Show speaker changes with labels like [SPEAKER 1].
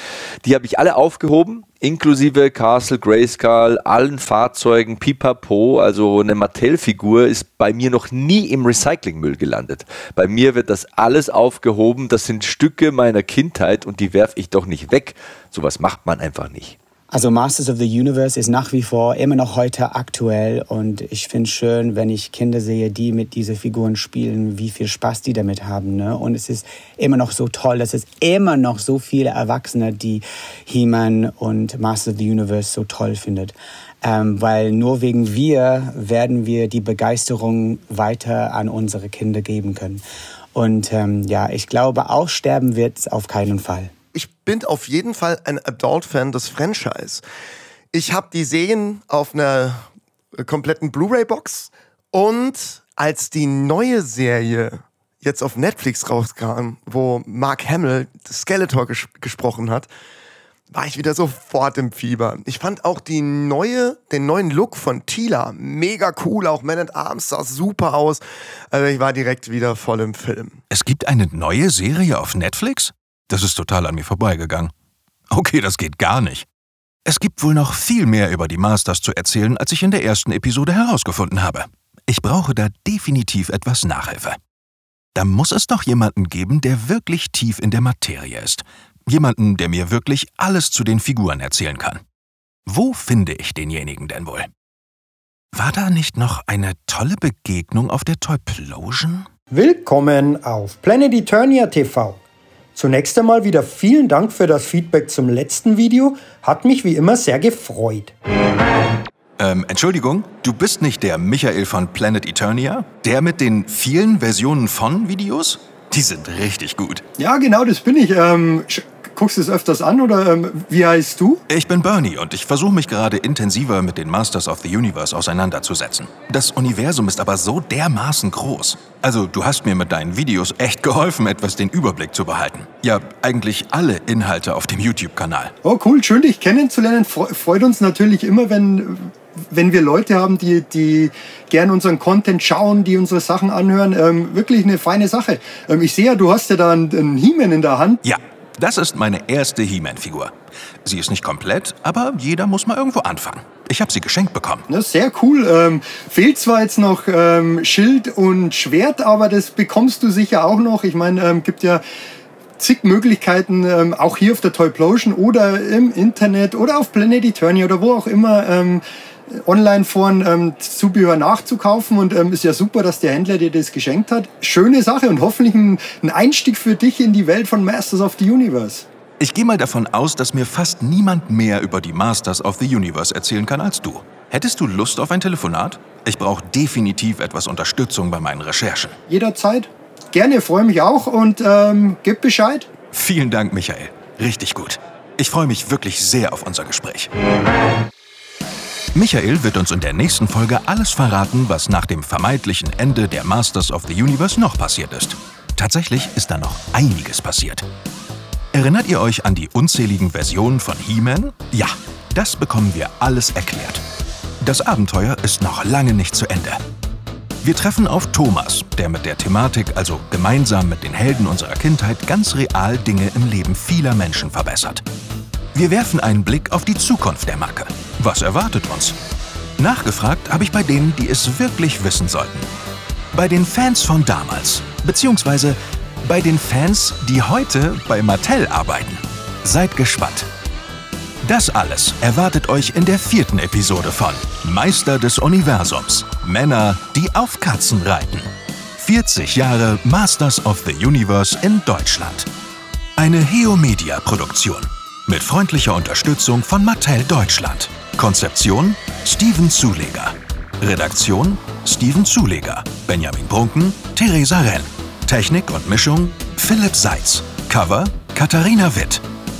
[SPEAKER 1] Die habe ich alle aufgehoben, inklusive Castle Grayskull, allen Fahrzeugen, Pipapo. Also eine Mattel-Figur ist bei mir noch nie im Recyclingmüll gelandet. Bei mir wird das alles aufgehoben. Das sind Stücke meiner Kindheit und die werfe ich doch nicht weg. Sowas macht man einfach nicht.
[SPEAKER 2] Also Masters of the Universe ist nach wie vor immer noch heute aktuell und ich finde es schön, wenn ich Kinder sehe, die mit diesen Figuren spielen, wie viel Spaß die damit haben. Ne? Und es ist immer noch so toll, dass es immer noch so viele Erwachsene, die He-Man und Masters of the Universe so toll findet. Ähm, weil nur wegen wir werden wir die Begeisterung weiter an unsere Kinder geben können. Und ähm, ja, ich glaube, aussterben wird es auf keinen Fall
[SPEAKER 3] ich bin auf jeden Fall ein Adult-Fan des Franchise. Ich habe die Serien auf einer kompletten Blu-ray-Box und als die neue Serie jetzt auf Netflix rauskam, wo Mark Hamill Skeletor ges gesprochen hat, war ich wieder sofort im Fieber. Ich fand auch die neue, den neuen Look von Tila mega cool. Auch Man at Arms sah super aus. Also ich war direkt wieder voll im Film.
[SPEAKER 4] Es gibt eine neue Serie auf Netflix? Das ist total an mir vorbeigegangen. Okay, das geht gar nicht. Es gibt wohl noch viel mehr über die Masters zu erzählen, als ich in der ersten Episode herausgefunden habe. Ich brauche da definitiv etwas Nachhilfe. Da muss es doch jemanden geben, der wirklich tief in der Materie ist. Jemanden, der mir wirklich alles zu den Figuren erzählen kann. Wo finde ich denjenigen denn wohl? War da nicht noch eine tolle Begegnung auf der Toyplosion?
[SPEAKER 5] Willkommen auf Planet Eternia TV. Zunächst einmal wieder vielen Dank für das Feedback zum letzten Video. Hat mich wie immer sehr gefreut.
[SPEAKER 4] Ähm, Entschuldigung, du bist nicht der Michael von Planet Eternia? Der mit den vielen Versionen von Videos? Die sind richtig gut.
[SPEAKER 5] Ja, genau, das bin ich. Ähm, guckst du es öfters an oder ähm, wie heißt du?
[SPEAKER 4] Ich bin Bernie und ich versuche mich gerade intensiver mit den Masters of the Universe auseinanderzusetzen. Das Universum ist aber so dermaßen groß. Also, du hast mir mit deinen Videos echt geholfen, etwas den Überblick zu behalten. Ja, eigentlich alle Inhalte auf dem YouTube-Kanal.
[SPEAKER 5] Oh, cool, schön dich kennenzulernen. Freut uns natürlich immer, wenn wenn wir Leute haben, die, die gern unseren Content schauen, die unsere Sachen anhören, ähm, wirklich eine feine Sache. Ähm, ich sehe ja, du hast ja da einen, einen He-Man in der Hand.
[SPEAKER 4] Ja, Das ist meine erste He-Man-Figur. Sie ist nicht komplett, aber jeder muss mal irgendwo anfangen. Ich habe sie geschenkt bekommen.
[SPEAKER 5] Ja, sehr cool. Ähm, fehlt zwar jetzt noch ähm, Schild und Schwert, aber das bekommst du sicher auch noch. Ich meine, ähm, gibt ja zig Möglichkeiten, ähm, auch hier auf der Toyplosion oder im Internet oder auf Planet Eternia oder wo auch immer. Ähm, Online-Foren ähm, Zubehör nachzukaufen und ähm, ist ja super, dass der Händler dir das geschenkt hat. Schöne Sache und hoffentlich ein, ein Einstieg für dich in die Welt von Masters of the Universe.
[SPEAKER 4] Ich gehe mal davon aus, dass mir fast niemand mehr über die Masters of the Universe erzählen kann als du. Hättest du Lust auf ein Telefonat? Ich brauche definitiv etwas Unterstützung bei meinen Recherchen.
[SPEAKER 5] Jederzeit. Gerne, freue mich auch und ähm, gib Bescheid.
[SPEAKER 4] Vielen Dank, Michael. Richtig gut. Ich freue mich wirklich sehr auf unser Gespräch. Michael wird uns in der nächsten Folge alles verraten, was nach dem vermeintlichen Ende der Masters of the Universe noch passiert ist. Tatsächlich ist da noch einiges passiert. Erinnert ihr euch an die unzähligen Versionen von He-Man? Ja, das bekommen wir alles erklärt. Das Abenteuer ist noch lange nicht zu Ende. Wir treffen auf Thomas, der mit der Thematik, also gemeinsam mit den Helden unserer Kindheit, ganz real Dinge im Leben vieler Menschen verbessert. Wir werfen einen Blick auf die Zukunft der Marke. Was erwartet uns? Nachgefragt habe ich bei denen, die es wirklich wissen sollten. Bei den Fans von damals, beziehungsweise bei den Fans, die heute bei Mattel arbeiten. Seid gespannt. Das alles erwartet euch in der vierten Episode von Meister des Universums. Männer, die auf Katzen reiten. 40 Jahre Masters of the Universe in Deutschland. Eine Heo Media Produktion. Mit freundlicher Unterstützung von Mattel Deutschland. Konzeption Steven Zuleger. Redaktion Steven Zuleger. Benjamin Brunken, Theresa Renn. Technik und Mischung Philipp Seitz. Cover Katharina Witt.